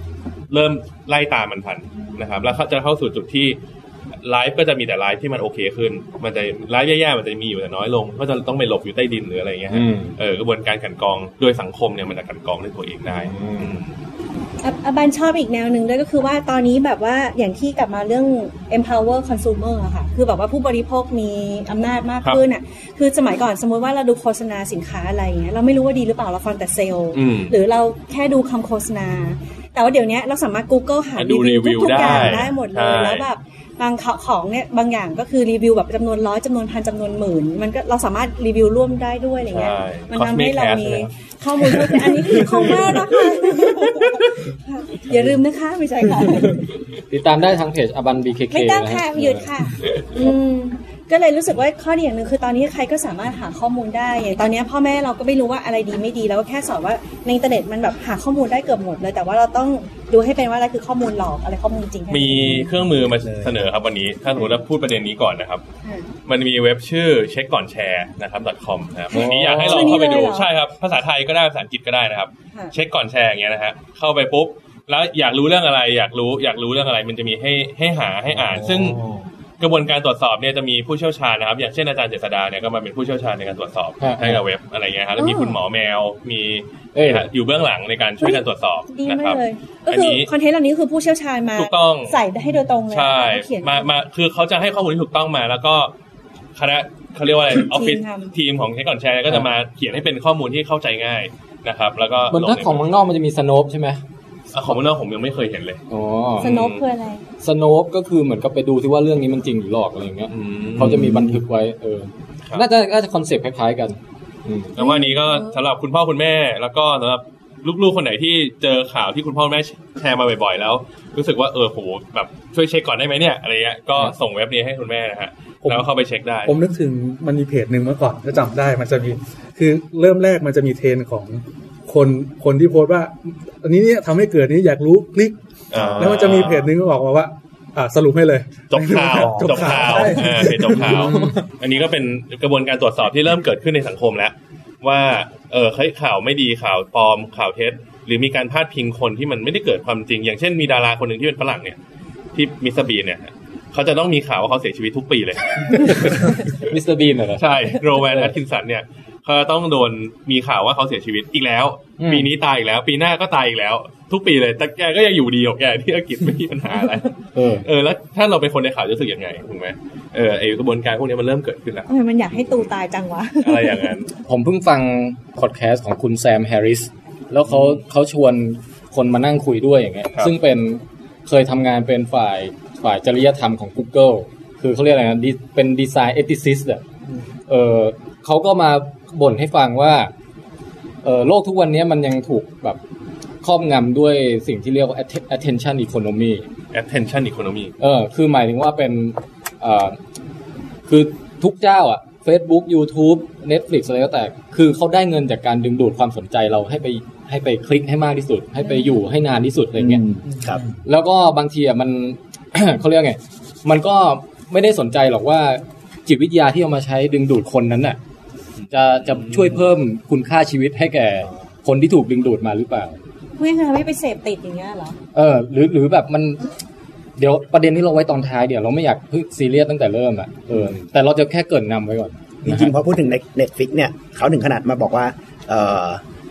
เริ่มไล่ตามมันทันนะครับ แล้วก็จะเข้าสู่จุดที่ไลฟ์ก็จะมีแต่ไลฟ์ที่มันโอเคขึ้น มันจะไลฟ์แย่ๆมันจะมีอยู่แต่น้อยลง ก็จะต้องไปหลบอยู่ใต้ดินหรืออะไรเงี้ยฮะ อืม เออกระบวนการกลันกรองโดยสังคมเนี่ยมันจะกลันกรองด้วยตัวเองได้ อืม อืม อ่ะอาบันชอบอีกแนวหนึ่งด้วยก็คือว่าตอนนี้แบบว่าอย่างที่กลับมาเรื่อง empower consumer อะค่ะ คือแบบว่าผู้บริโภคมีอำนาจมากขึ้นอ่ะ คือสมัยก่อนสมมติว่าเราดูโฆษณาสินค้าอะไรอย่างเงี้ยเราไม่รู้ว่าดีหรือเปล่าเราฟังแต่เซลล์ อืม หรือเราแค่ดูคำโฆษณา แต่ว่าเดี๋ยวนี้เราสามารถ Google หา อ่ะดูรีวิว ทุกๆอย่าง ได้ ได้หมดเล ใช่ ย แล้วแบบบางของของเนี่ยบางอย่างก็คือรีวิวแบบจำนวนร้อยจำนวนพันจำนวนหมื่น มันก็เราสามารถรีวิวร่วมได้ด้วยอะไรเงี้ย ใช่ มัน คอส ทำ เม ให้ คแค เรา ส มี นะ ข้อมูลเพิ่มขึ้นอันนี้คือของแม่นะคะอย่าลืมนะคะไม่ใช่ค่ะ ติดตามได้ทางเพจอบันบีเคเค ไม่ต้องค่ะหยุดค่ะ อืม ก็เลยรู้สึกว่าข้อดีอย่างหนึ่งคือตอนนี้ใครก็สามารถหาข้อมูลได้อย่างตอนนี้พ่อแม่เราก็ไม่รู้ว่าอะไรดีไม่ดี แล้วก็แค่สอนว่าในอินเทอร์เน็ตมันแบบหาข้อมูลได้เกือบหมดเลย แต่ว่าเราต้องดูให้เป็นว่าอะไรคือข้อมูลหลอกอะไรข้อมูลจริงแค่ไหน มีเครื่องมือมาเสนอครับวันนี้ ถ้าสมมติเราพูดประเด็นนี้ก่อนนะครับ ค่ะ มันมีเว็บชื่อเช็คก่อนแชร์นะครับ .com นะครับอันนี้อยากให้ลอง ชื่อนี้ เข้าไปดู เลยเหรอ ใช่ครับ ภาษาไทยก็ได้ภาษาอังกฤษก็ได้นะครับ ค่ะ เช็คก่อนแชร์อย่างเงี้ยนะฮะเข้าไปปุ๊บ แล้วอยากรู้เรื่องอะไร อยากรู้อยากรู้เรื่องอะไร มันจะมีให้ให้หาให้อ่าน ซึ่ง กระบวนการตรวจสอบเนี่ยจะมีผู้เชี่ยวชาญนะครับ อย่างเช่นอาจารย์เจษดาเนี่ยก็มาเป็นผู้เชี่ยวชาญในการตรวจสอบ ครับ ให้กับเว็บอะไรเงี้ยครับแล้วมี อ๋อ คุณหมอแมวมี เอ้ย อยู่เบื้องหลังในการช่วยการตรวจสอบ ดี นะ มา ครั ก บ เลย ก็ อัน คือ นี้ อคอนเทนต์เหล่านี้คือผู้เชี่ยวชาญมา ถูกต้อง ใส่ให้โดยตรงเลย ใช่ แล้วก็เขียน มามาคือเขาจะให้ข้อมูลที่ถูกต้องมา แล้วก็คณะเขาเรียกว่าอะไรออฟฟิศ ทำ ทีมของเทคก่อนแชร์ก็จะมาเขียนให้เป็นข้อมูลที่เข้าใจง่ายนะครับ แล้วก็ บนถ้าของเมืองนอกมันจะมีสโนปใช่ไหม อ่ะของเมืองนอกผมยังไม่เคยเห็นเลย อ๋อ สนบคืออะไร สโนปก็คือเหมือนกับไปดูที่ว่าเรื่องนี้มันจริงหรือหลอกอะไรอย่างเงี้ย อืม เขาจะมีบันทึกไว้เออ ครับ น่าจะน่าจะคอนเซ็ปต์คล้ายๆกันอืม แล้ววันนี้ก็สำหรับคุณพ่อคุณแม่ แล้วก็สำหรับลูกๆคนไหนที่เจอข่าวที่คุณพ่อคุณแม่แชร์มาบ่อยๆแล้ว รู้สึกว่าเออโหแบบช่วยเช็คก่อนได้ไหมเนี่ยอะไรเงี้ยก็ ครับ ส่งเว็บนี้ให้คุณแม่นะฮะ ผม แล้วเข้าไปเช็คได้ ผมนึกถึงมันมีเพจหนึ่งเมื่อก่อนถ้าจำได้มันจะมีคือเริ่มแรกมันจะมีเทรนด์ของคนคนที่โพสต์ว่า อันนี้เนี่ยทำให้เกิดนี้อยากรู้คลิก อ่า แล้วมันจะมีเพจหนึ่งก็บอกมาว่า อ่าสรุปให้เลย จบ ข่าวจบข่าวเออเพจจบข่าว อันนี้ก็เป็นกระบวนการตรวจสอบที่เริ่มเกิดขึ้นในสังคมแล้ว ว่าเออเฮ้ยข่าวไม่ดีข่าวปลอมข่าวเท็จ หรือมีการพาดพิงคนที่มันไม่ได้เกิดความจริง อย่างเช่นมีดาราคนหนึ่งที่เป็นฝรั่งเนี่ยที่มิสเตอร์บีนเนี่ยเขาจะต้องมีข่าวว่าเขาเสียชีวิตทุกปีเลย มิสเตอร์บีนเหรอ ใช่โรแวนแอตคินสันเนี่ยเขาต้องโดนมีข่าวว่าเขาเสียชีวิตอีกแล้ว อืม ปีนี้ตายอีกแล้ว ปีหน้าก็ตายอีกแล้ว ทุกปีเลยแต่แกก็ยังอยู่ดีของแกที่อังกฤษไม่มีปัญหาอะไร เออ เออแล้วถ้าเราเป็นคนในข่าวจะรู้สึกยังไงถูกไหมเออไอกระบวนการพวกนี้มันเริ่มเกิดขึ้นแล้ว ทำไมมันอยากให้ตูตายจังวะ อะไรอย่างนั้น ผมเพิ่งฟังพอดแคสต์ของคุณแซมแฮร์ริส แล้วเขาเขาชวนคนมานั่งคุยด้วยอย่างเงี้ย ครับ ซึ่งเป็นเคยทำงานเป็นฝ่ายฝ่ายจริยธรรมของ Google คือเขาเรียกอะไรนะดีเป็นดีไซน์เอติซิสอ่ะเออเขาก็มาบ่นให้ฟังว่าเออโลกทุกวันนี้มันยังถูกแบบครอบงำด้วยสิ่งที่เรียกว่า atten- attention economy attention economy เออ คือหมายถึงว่าเป็นเอ่อคือทุกเจ้าอะ Facebook YouTube Netflix อะไรก็แต่ คือเขาได้เงินจากการดึงดูดความสนใจเราให้ไปให้ไปคลิกให้มากที่สุด ให้ไปอยู่ให้นานที่สุดอะไรเงี้ย ครับ แล้วก็บางทีอ่ะมัน เขาเรียกไง มันก็ไม่ได้สนใจหรอกว่าจิตวิทยาที่เอามาใช้ดึงดูดคนนั้นน่ะ จะจะช่วยเพิ่มคุณค่าชีวิตให้แก่คนที่ถูกดึงดูดมาหรือเปล่า เพื่อให้ไปเสพติดอย่างเงี้ยเหรอ เออหรือหรือแบบมัน เดี๋ยวประเด็นที่เราไว้ตอนท้ายเดี๋ยวเราไม่อยากพึ่งซีเรียสตั้งแต่เริ่มอ่ะเออแต่เราจะแค่เกรินนำไว้ก่อน จริงๆพอพูดถึงเน็ตฟิกเนี่ยเขาถึงขนาดมาบอกว่าเออ